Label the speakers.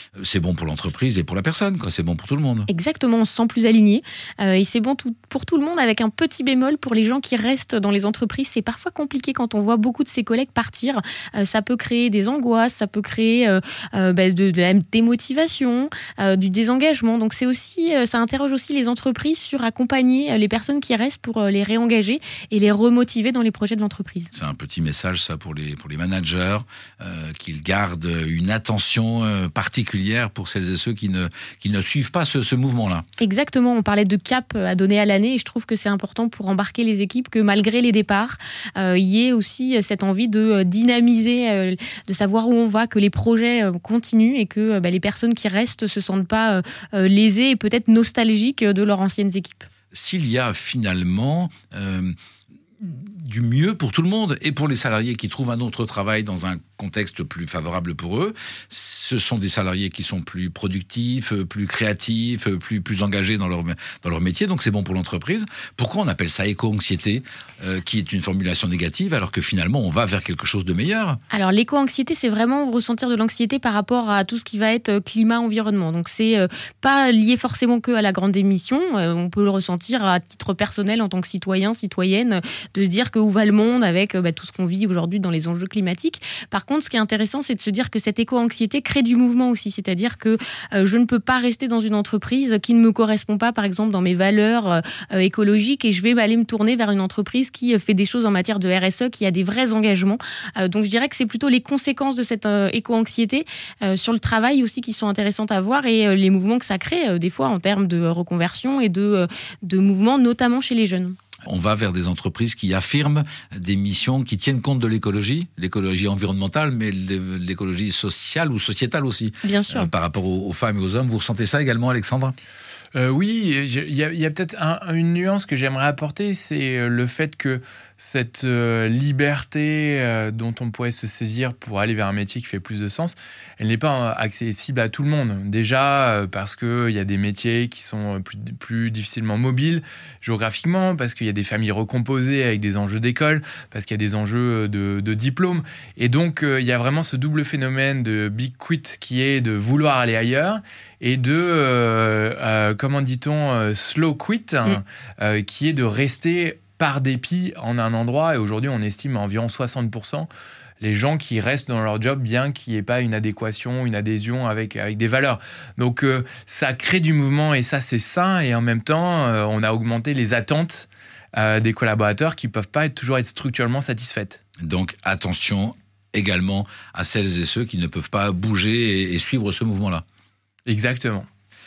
Speaker 1: euh, c'est bon pour l'entreprise et pour la personne. C'est bon pour tout le monde.
Speaker 2: Exactement, on se sent plus aligné. Euh, et c'est bon pour tout le monde avec un petit bémol pour les gens qui restent dans les entreprises. C'est parfois compliqué quand on voit beaucoup de ses collègues partir. Euh, ça peut créer des angoisses, ça peut créer bah, de, la démotivation, du désengagement. Donc c'est aussi, ça interroge aussi les entreprises sur accompagner les personnes qui restent pour les réengager et les remotiver dans les projets de l'entreprise.
Speaker 1: C'est un petit message pour les, pour les managers, euh, qu'ils gardent une attention euh, particulière pour celles et ceux qui ne, qui ne suivent pas ce, ce mouvement-là.
Speaker 2: Exactement, on parlait de cap à donner à l'année et je trouve que c'est important pour embarquer les équipes que malgré les départs, euh, il y ait aussi cette envie de dynamiser, de savoir où on va, que les projets continuent et que bah, les personnes qui restent se sentent pas lésées et peut-être nostalgiques de leurs anciennes équipes.
Speaker 1: S'il y a finalement du mieux pour tout le monde et pour les salariés qui trouvent un autre travail dans un contexte plus favorable pour eux. Ce sont des salariés qui sont plus productifs, plus créatifs, plus plus engagés dans leur dans leur métier. Donc c'est bon pour l'entreprise. Pourquoi on appelle ça éco-anxiété, euh, qui est une formulation négative, alors que finalement on va vers quelque chose de meilleur?
Speaker 2: Alors l'éco-anxiété, c'est vraiment ressentir de l'anxiété par rapport à tout ce qui va être euh, climat, environnement. Donc c'est euh, pas lié forcément que à la grande émission. on peut le ressentir à titre personnel en tant que citoyen, citoyenne, de se dire que où va le monde avec bah, tout ce qu'on vit aujourd'hui dans les enjeux climatiques. Par contre, ce qui est intéressant, c'est de se dire que cette éco-anxiété crée du mouvement aussi. C'est-à-dire que euh, je ne peux pas rester dans une entreprise qui ne me correspond pas, par exemple, dans mes valeurs euh, euh, écologiques, et je vais aller me tourner vers une entreprise qui fait des choses en matière de RSE, qui a des vrais engagements. donc, je dirais que c'est plutôt les conséquences de cette éco-anxiété sur le travail aussi qui sont intéressantes à voir et les mouvements que ça crée, des fois, en termes de reconversion et de, de mouvements, notamment chez les jeunes
Speaker 1: on va vers des entreprises qui affirment des missions qui tiennent compte de l'écologie, l'écologie environnementale, mais l'écologie sociale ou sociétale aussi.
Speaker 2: Bien sûr. Euh,
Speaker 1: par rapport aux, femmes et aux hommes. Vous ressentez ça également, Alexandre?
Speaker 3: Euh, Oui, il y a, peut-être une nuance que j'aimerais apporter, c'est euh, le fait que cette euh, liberté dont on pourrait se saisir pour aller vers un métier qui fait plus de sens, elle n'est pas accessible à tout le monde. Déjà parce qu'il y a des métiers qui sont plus, plus difficilement mobiles géographiquement, parce qu'il y a des familles recomposées avec des enjeux d'école, parce qu'il y a des enjeux de, de diplôme. Et donc il y a vraiment ce double phénomène de big quit qui est de vouloir aller ailleurs et de, euh, euh, comment dit-on, euh, slow quit, hein, mm. qui est de rester par dépit en un endroit. Et aujourd'hui, on estime à environ 60% les gens qui restent dans leur job bien qu'il n'y ait pas une adéquation, une adhésion avec, avec des valeurs. Donc ça crée du mouvement et ça c'est sain et en même temps on a augmenté les attentes des collaborateurs qui peuvent pas être, toujours être structurellement satisfaites.
Speaker 1: Donc attention également à celles et ceux qui ne peuvent pas bouger et suivre ce mouvement-là.
Speaker 3: Exactement.